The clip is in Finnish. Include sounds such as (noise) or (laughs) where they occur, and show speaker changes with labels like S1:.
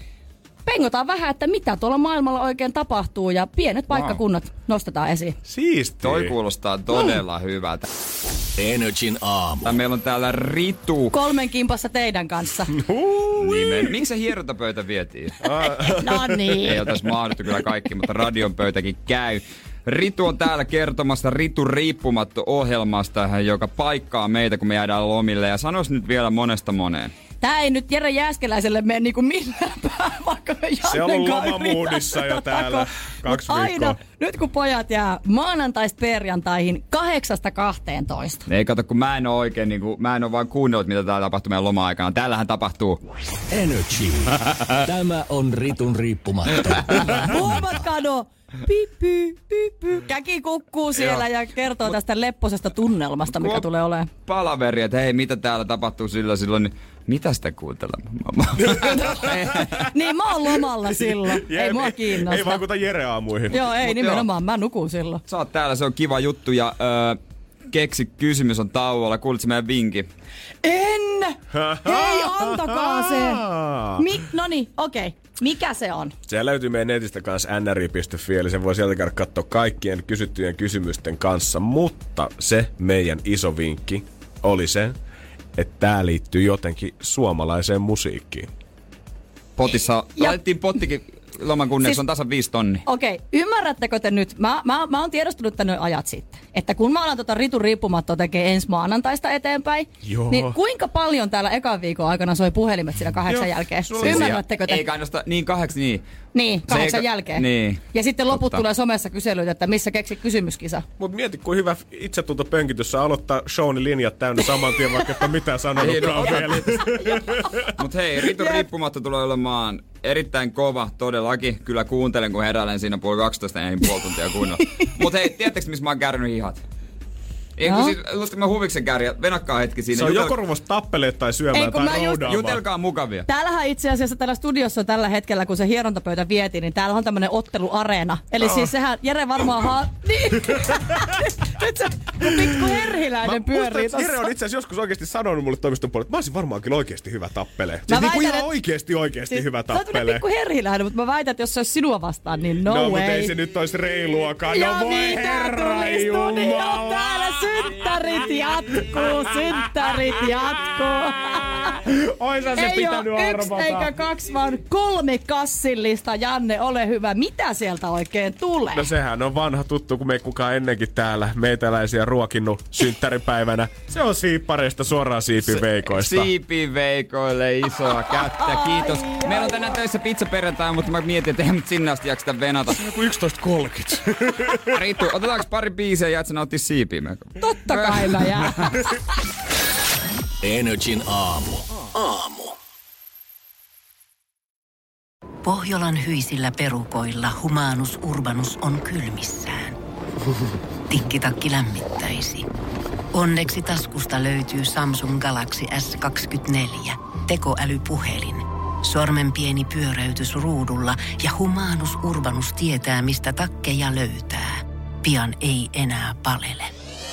S1: pengotaan vähän, että mitä tuolla maailmalla oikein tapahtuu ja pienet paikkakunnat nostetaan esiin.
S2: Siisti.
S3: Toi kuulostaa todella hyvältä.
S4: Energin aamu.
S3: Ja meillä on täällä Ritu.
S1: Kolmen kimpassa teidän kanssa. (laughs)
S3: Nimen. Miksi se hierontapöytä vietiin? (laughs)
S1: No niin.
S3: Ei oltais mahdottu kyllä kaikki, mutta radion pöytäkin käy. Ritu on täällä kertomassa Ritu riippumatto ohjelmasta, joka paikkaa meitä, kun me jäädään lomille. Ja sanois nyt vielä monesta moneen.
S1: Tää ei nyt Jere Jääskeläiselle mene niinku millään päin, vaikka me
S2: Se on ollut
S1: kanssa
S2: jo täällä kaksi
S1: Mut
S2: viikkoa.
S1: aina, nyt kun pojat jää maanantaista perjantaihin 8-12.
S3: Ei kato, kun mä en oo oikein, niin kuin, mä en oo vaan kuunnellut, mitä täällä tapahtuu meidän loma-aikana. Täällähän tapahtuu.
S4: Energy. (laughs) Tämä on Ritun riippumatto. (laughs)
S1: Huomatkaa no, pipy, pipy. Käki kukkuu siellä ja kertoo tästä lepposesta tunnelmasta, mikä tulee olemaan.
S3: Palaveri, että hei, mitä täällä tapahtuu sillä silloin, niin mitä sitä kuuntelemaan? (laughs)
S1: niin mä oon lomalla silloin. Ei mua kiinnosta.
S2: Ei vaikuta Jere aamuihin.
S1: Joo, ei
S3: Mut
S1: nimenomaan. Mä nukun silloin.
S3: Sä oot täällä, se on kiva juttu ja öö, keksi kysymys on tauolla. Kuulitko meidän vinki?
S1: En! Hei, antakaa se! Mi- no niin, okei. Okay. Mikä se on?
S2: Se löytyy meidän netistä kanssa nri.fi, eli sen voi sieltä käydä katsoa kaikkien kysyttyjen kysymysten kanssa. Mutta se meidän iso vinkki oli se, että tämä liittyy jotenkin suomalaiseen musiikkiin.
S3: Potissa,
S1: Ja-
S3: laitettiin pottikin loman kunniaksi,
S1: Siis-
S3: on tasan viisi tonni.
S1: Okei, okay. ymmärrättekö te nyt? Mä, mä, mä oon tiedostanut tänne ajat sitten, että kun mä alan tota Ritu riippumattoa tekee ensi maanantaista eteenpäin,
S2: Joo.
S1: niin kuinka paljon täällä ekan viikon aikana soi puhelimet siinä kahdeksan
S2: Joo,
S1: jälkeen?
S2: sulla-
S1: Ymmärrättekö te?
S3: Ei kannusta, niin kahdeksi, niin.
S1: Niin, kahdeksan
S3: eikä-
S1: jälkeen.
S3: niin.
S1: Ja sitten loput
S3: Totta.
S1: tulee somessa kyselyitä, että missä keksi kysymyskisa.
S2: Mutta mieti, kuin hyvä itsetunto pönkityssä aloittaa showni linjat täynnä saman tien, vaikka että mitään sanonutkaan vielä. (laughs)
S3: Mut hei, Ritu riippumatta tulee olemaan erittäin kova todellakin. Kyllä kuuntelen, kun heräilen siinä puoli 12 ei puoli tuntia kunnolla. (laughs) Mut hei, tiedättekö missä mä oon kärrynyt hihat? Ei kun
S1: No.
S3: siis, luulisin, mä huviksen kärjä. Venakkaa hetki siinä.
S2: Se on
S3: Jutel-
S2: joko ruvas tappeleet tai syömään
S1: Ei, kun
S2: tai
S1: mä just-
S2: roudaamaan.
S3: Jutelkaa mukavia.
S1: Täällähän itse asiassa täällä studiossa tällä hetkellä, kun se hierontapöytä vietiin, niin täällä on tämmönen otteluareena. Eli
S2: Oh.
S1: siis sehän Jere varmaan haa... (laughs) Niin. (laughs) Nyt se pikku herhiläinen pyörii
S2: muistan, Jere on itse asiassa joskus oikeasti sanonut mulle toimiston puolella, että mä olisin varmaan kyllä oikeasti hyvä tappelee.
S1: Mä
S2: Siis niin kuin ihan oikeasti oikeasti
S1: Siis
S2: hyvä
S1: sä tämmönen
S2: tappelee.
S1: pikku herhiläinen, mutta mä väitän, että jos se olisi sinua vastaan, niin no,
S2: No,
S1: way.
S2: mutta ei se nyt olisi reiluakaan.
S1: Ja
S2: No voi herra jumala.
S1: täällä synttärit jatkuu, synttärit jatkuu. (laughs)
S2: Oisa se
S1: Ei
S2: pitänyt
S1: ole yksi
S2: arvata.
S1: eikä kaksi, vaan kolme kassillista. Janne, ole hyvä. Mitä sieltä oikein tulee?
S2: No sehän on vanha tuttu, kun me ei kukaan ennenkin täällä meitäläisiä ruokinnut synttäripäivänä. Se on siippareista suoraan siipiveikoista.
S3: Siipiveikoille isoa kättä, kiitos. Meillä on tänään töissä pizza perjantai, mutta mä mietin, että eihän sinne asti jaksa venata.
S2: Joku 11.30.
S3: Riittu, otetaanko pari biisiä ja et sä nauttii siipiä?
S1: Totta kai mä jään.
S4: Energin aamu. Aamu.
S5: Pohjolan hyisillä perukoilla humanus urbanus on kylmissään. Tikkitakki lämmittäisi. Onneksi taskusta löytyy Samsung Galaxy S24. Tekoälypuhelin. Sormen pieni pyöräytys ruudulla ja humanus urbanus tietää, mistä takkeja löytää. Pian ei enää palele.